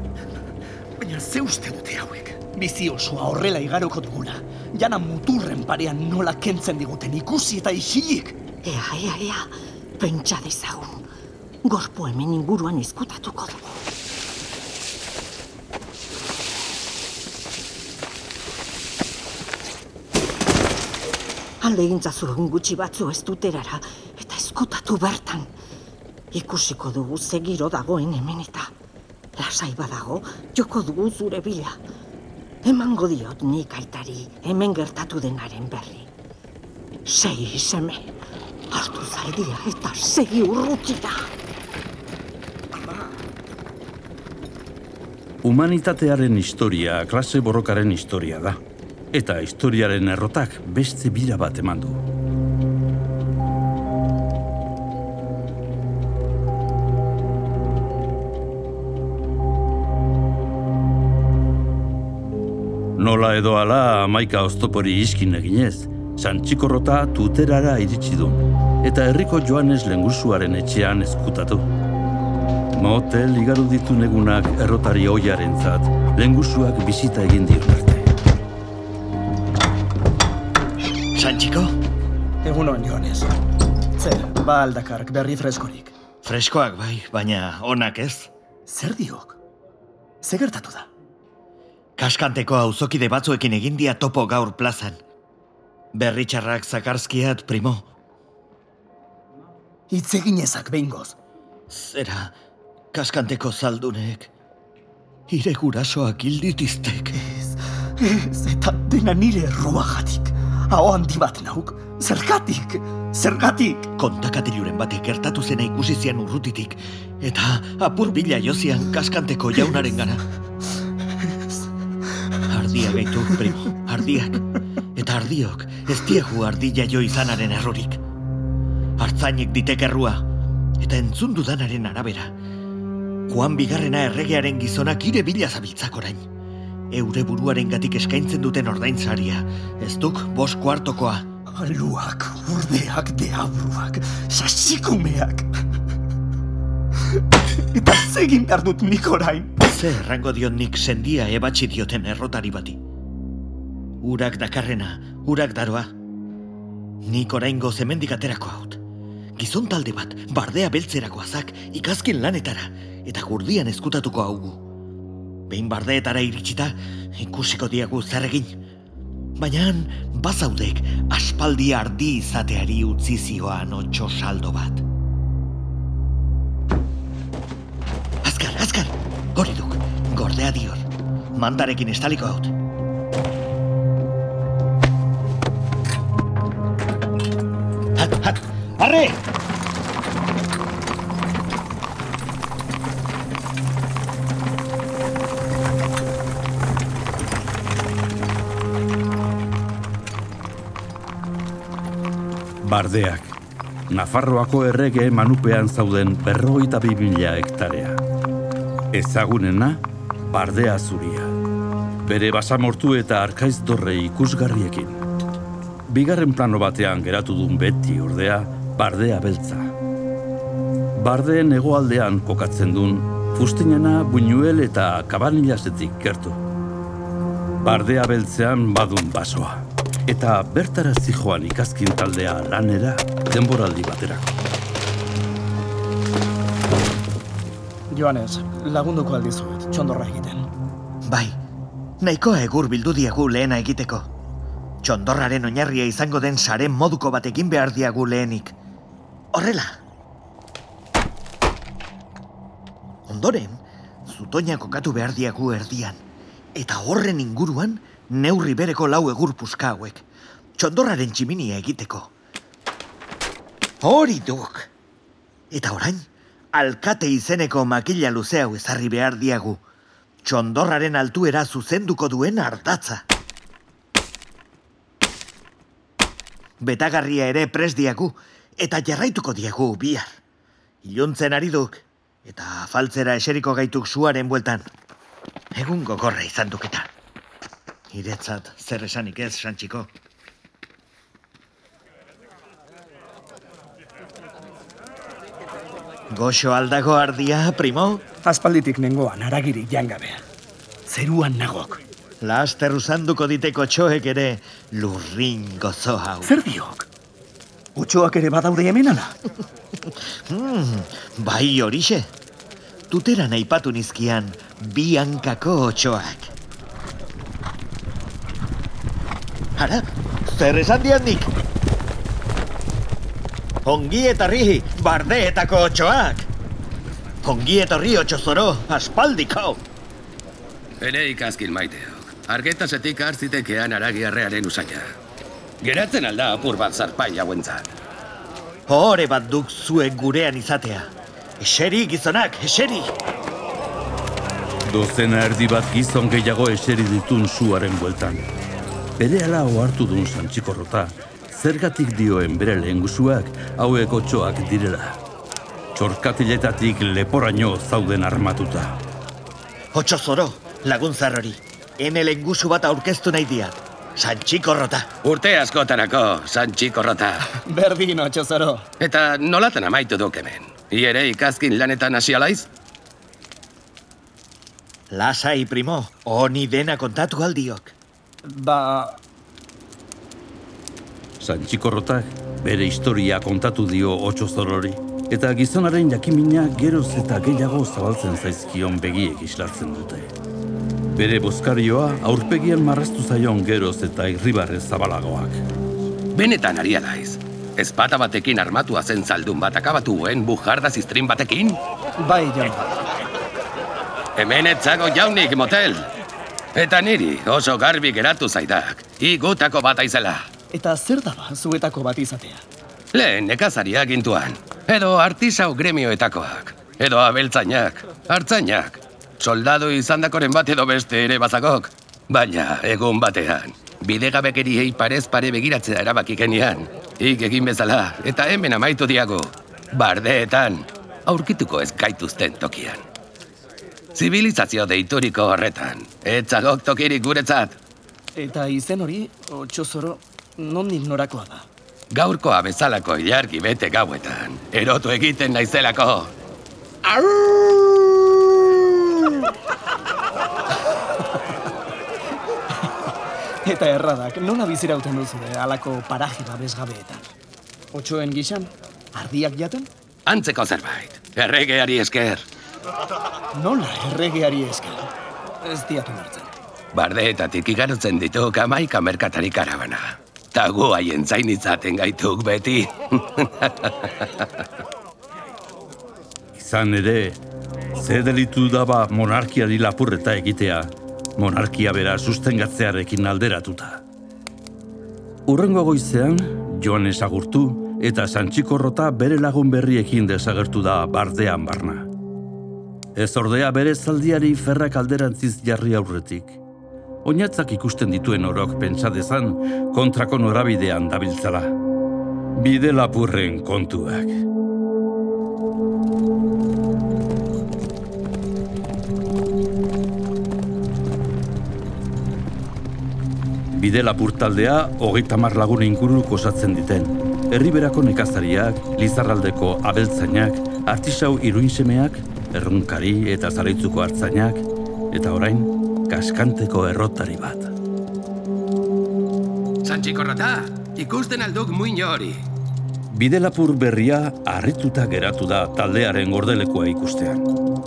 Baina ze uste dute hauek? Bizi osoa horrela igaroko duguna. Jana muturren parean nola kentzen diguten ikusi eta isilik. Ea, ea, ea, pentsa dezagun. Gorpu hemen inguruan izkutatuko dugu. Alde egintzazu egun gutxi batzu ez duterara, eta eskutatu bertan. Ikusiko dugu ze giro dagoen hemen eta. Lasai badago, joko dugu zure bila. Emango diot nik aitari, hemen gertatu denaren berri. Sei seme, hartu zaldia eta segi urrutira. Humanitatearen historia klase borrokaren historia da. Eta historiaren errotak beste bira bat eman du. Nola edo ala amaika oztopori iskin eginez, Santxikorrota tuterara iritsi du, eta herriko Joanes lengusuaren etxean ezkutatu. Motel igaru ditu negunak errotari oiaren zat, lengusuak bizita egin dion arte. Santxiko? Egun on, Joanes. Zer, ba aldakark berri freskorik. Freskoak bai, baina onak ez. Zer diok? Ze gertatu da? Kaskanteko auzokide batzuekin egin dia topo gaur plazan. Berritxarrak zakarskiat, primo. Hitz eginezak behingoz. Zera, kaskanteko zaldunek. Ire gurasoak hilditiztek. Ez, ez, eta dena nire erruagatik. Hau handi bat nauk. Zergatik, zergatik. Kontakatiluren batek gertatu zena ikusi zian urrutitik, eta apur bila jozian kaskanteko jaunaren gara. Ardia gaitu, primo, ardiak. Eta ardiok, ez diegu ardia jo izanaren errorik. Artzainek ditek errua, eta entzun dudanaren arabera. Juan bigarrena erregearen gizonak ire bila zabiltzak orain. Eure buruaren gatik eskaintzen duten ordaintzaria, ez duk bos kuartokoa. Aluak, urdeak, deabruak, sasikumeak. Eta zegin behar dut nik orain. Ze errango dion nik sendia ebatzi dioten errotari bati. Urak dakarrena, urak daroa. Nik oraingo zemendik aterako haut. Gizon talde bat, bardea beltzerako azak, ikazkin lanetara, eta gurdian ezkutatuko haugu. Behin bardeetara iritsita, ikusiko diagu zer egin. Baina bazaudek aspaldi ardi izateari utzi zioan otxo saldo bat. Azkar, azkar, hori duk, ordea dior. Mandarekin estaliko haut. Hat, hat, arre! Bardeak. Nafarroako errege manupean zauden berrogeita bi mila hektarea. Ezagunena, bardea zuria. Bere basamortu eta arkaiz dorre ikusgarriekin. Bigarren plano batean geratu duen beti ordea, bardea beltza. Bardeen hegoaldean kokatzen duen, fustinena buñuel eta kabanilasetik gertu. Bardea beltzean badun basoa. Eta bertara zijoan ikazkin taldea lanera denboraldi baterako. Joanes, lagunduko aldizuet, txondorra egiten. Bai, nahikoa egur bildu diagu lehena egiteko. Txondorraren oinarria izango den saren moduko batekin behar diagu lehenik. Horrela. Ondoren, zutoina kokatu behar diagu erdian. Eta horren inguruan, neurri bereko lau egur puska hauek. Txondorraren tximinia egiteko. Hori duk. Eta orain, alkate izeneko makila luze hau ezarri behar diagu. Txondorraren altuera zuzenduko duen ardatza. Betagarria ere pres diagu, eta jarraituko diagu bihar. Iluntzen ari duk, eta faltzera eseriko gaituk suaren bueltan. Egun gogorra izan duk eta. Iretzat, zer esanik ez, Santxiko. Goxo aldago ardia, primo? Aspalditik nengoan, aragirik jangabea. Zeruan nagok. Laster uzanduko diteko txoek ere lurrin gozo hau. Zer diok? Otxoak ere badaude hemen ala? Hmm, bai horixe. Tuteran aipatu nizkian bi hankako otxoak. Ara, zer esan dian nik? Ongi etorri, bardeetako otxoak. Ongi etorri otxozoro, aspaldiko. Ere ikazkin maiteok. Argetasetik hartzitekean aragiarrearen usaina. Geratzen alda apur bat zarpai hauentzat. Hore bat duk zuek gurean izatea. Eseri gizonak, eseri! Dozena erdi bat gizon gehiago eseri ditun suaren bueltan. Bere ala ohartu duen santxikorrota, zergatik dioen bere lehengusuak hauek otxoak direla. Txorkatiletatik leporaino zauden armatuta. Otxozoro, laguntzar hori. Ene lengusu bat aurkeztu nahi diat. Santxikorrota. Urte askotarako, santxikorrota. Berdin, otxozoro. Eta nolatan amaitu duk hemen. I ere ikazkin lanetan hasi alaiz? Lasai, primo. Honi dena kontatu aldiok. Ba, Santxikorrotak bere historia kontatu dio otxozorori. Eta gizonaren jakimina geroz eta gehiago zabaltzen zaizkion begiek islatzen dute. Bere bozkarioa aurpegian marraztu zaion geroz eta irribarrez zabalagoak. Benetan ari alaiz. Ezpata batekin armatua zen zaldun bat akabatuen bujarda ziztrin batekin? bai, jaun. Hemen etzago jaunik motel. Eta niri oso garbi geratu zaidak. Igutako bat aizela. Eta zer da ba, zuetako bat izatea? Lehen nekazaria gintuan. Edo artisau gremioetakoak. Edo abeltzainak, hartzainak. Soldadu izandakoren bat edo beste ere bazagok. Baina, egun batean, bidegabekeriei parez pare begiratzea erabaki genian. Ik egin bezala, eta hemen amaitu diago. Bardeetan, aurkituko ez gaituzten tokian. Zibilizazio deituriko horretan, etzagok tokirik guretzat. Eta izen hori, otxozoro, nondik norakoa da? Gaurkoa bezalako ilargi bete gauetan, erotu egiten naizelako. Eta erradak, nola bizirauten duzu eh, halako paraje babesgabeetan? Otxoen gixan, ardiak jaten? Antzeko zerbait, erregeari esker. Nola erregeari esker? Ez diatu martzen. Bardeetatik igarotzen dituk amaika merkatari karabana. Ta gu haien zain izaten gaituk beti. Izan ere, Ze delitu daba monarkiari lapurreta egitea, monarkia bera sustengatzearekin alderatuta. Urrengo goizean, joan esagurtu eta santxikorrota bere lagun berriekin desagertu da bardean barna. Ez ordea bere zaldiari ferrak alderantziz jarri aurretik. Oinatzak ikusten dituen orok pentsa dezan kontrako norabidean dabiltzala. Bide lapurren kontuak. Bide lapur taldea hogeita hamar lagun inguru osatzen diten. Herriberako nekazariak, Lizarraldeko abeltzainak, artisau iruinsemeak, errunkari eta zaraitzuko hartzainak, eta orain, kaskanteko errotari bat. Santxikorrota, ikusten alduk muino hori. Bide lapur berria harrituta geratu da taldearen gordelekoa ikustean.